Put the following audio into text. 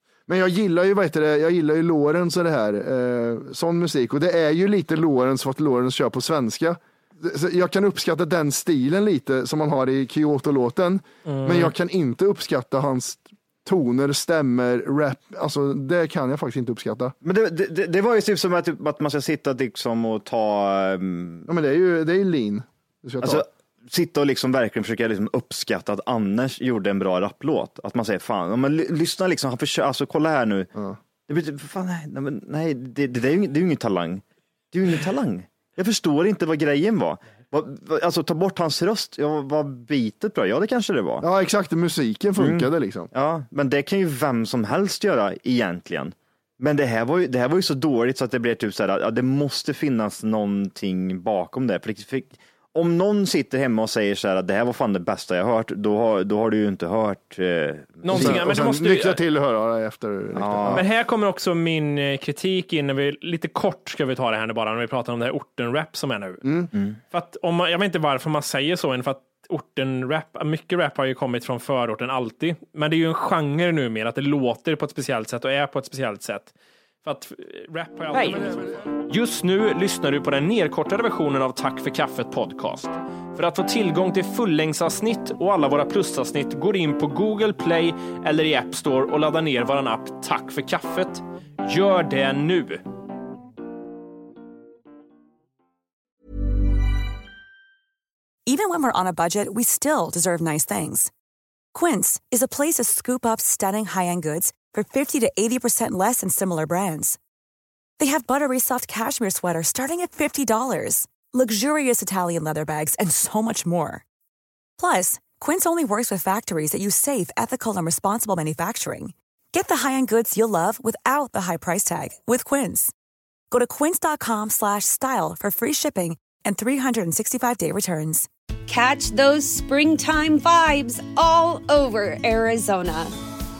Men jag gillar ju, vad heter det, jag gillar ju Lorentz och det här, eh, sån musik. Och det är ju lite Lorentz för att Lorentz kör på svenska. Det- Så jag kan uppskatta den stilen lite som han har i Kyoto-låten. Men jag kan inte uppskatta hans toner, stämmer, rap. Alltså det kan jag faktiskt inte uppskatta. Men det, det, det- det var ju typ som att, att man ska sitta liksom och ta, ehm, Ja, men det är ju det är ju lean. Det ska jag ta. alltså, sitta och liksom verkligen försöka liksom uppskatta att Anders gjorde en bra rapplåt. Att man säger fan, ja, men ly- lyssna liksom, han försöker, alltså kolla här nu. Det blir typ, fan nej, nej, men, nej det, det, det, är ju, det är ju ingen talang. Det är ju ingen talang. Jag förstår inte vad grejen var. Vad- vad- Alltså ta bort hans röst, ja, var bitet bra? Ja det kanske det var. Ja exakt, musiken funkade Mm. liksom. Ja, men det kan ju vem som helst göra egentligen. Men det här var ju, det här var ju så dåligt så att det blev typ så här, ja, det måste finnas någonting bakom det. För det för, om någon sitter hemma och säger så här att det här var fan det bästa jag hört, då har, då har du ju inte hört. Eh, någonting, Sen- men och det sen måste ju- lyckra till och höra det efter. Ja. Men här kommer också min eh, kritik in, när vi, lite kort ska vi ta det här nu bara, när vi pratar om det här orten-rap som är nu. För att om man, jag vet inte varför man säger så än, för att orten-rap, mycket rap har ju kommit från förorten alltid. Men det är ju en genre numera, att det låter på ett speciellt sätt och är på ett speciellt sätt. För att eh, rap har ju alltid... Just nu lyssnar du på den nedkortade versionen av Tack för kaffet podcast. För att få tillgång till fullängdsavsnitt och alla våra plusavsnitt går in på Google Play eller i App Store och laddar ner vår app Tack för kaffet. Gör det nu! Even when we're on a budget, we still deserve nice things. Quince is a place to scoop up stunning high-end goods for 50 to 80% less than similar brands. They have buttery soft cashmere sweaters starting at $50, luxurious Italian leather bags, and so much more. Plus, Quince only works with factories that use safe, ethical, and responsible manufacturing. Get the high-end goods you'll love without the high price tag with Quince. Go to quince.com slash style for free shipping and 365-day returns. Catch those springtime vibes all over Arizona.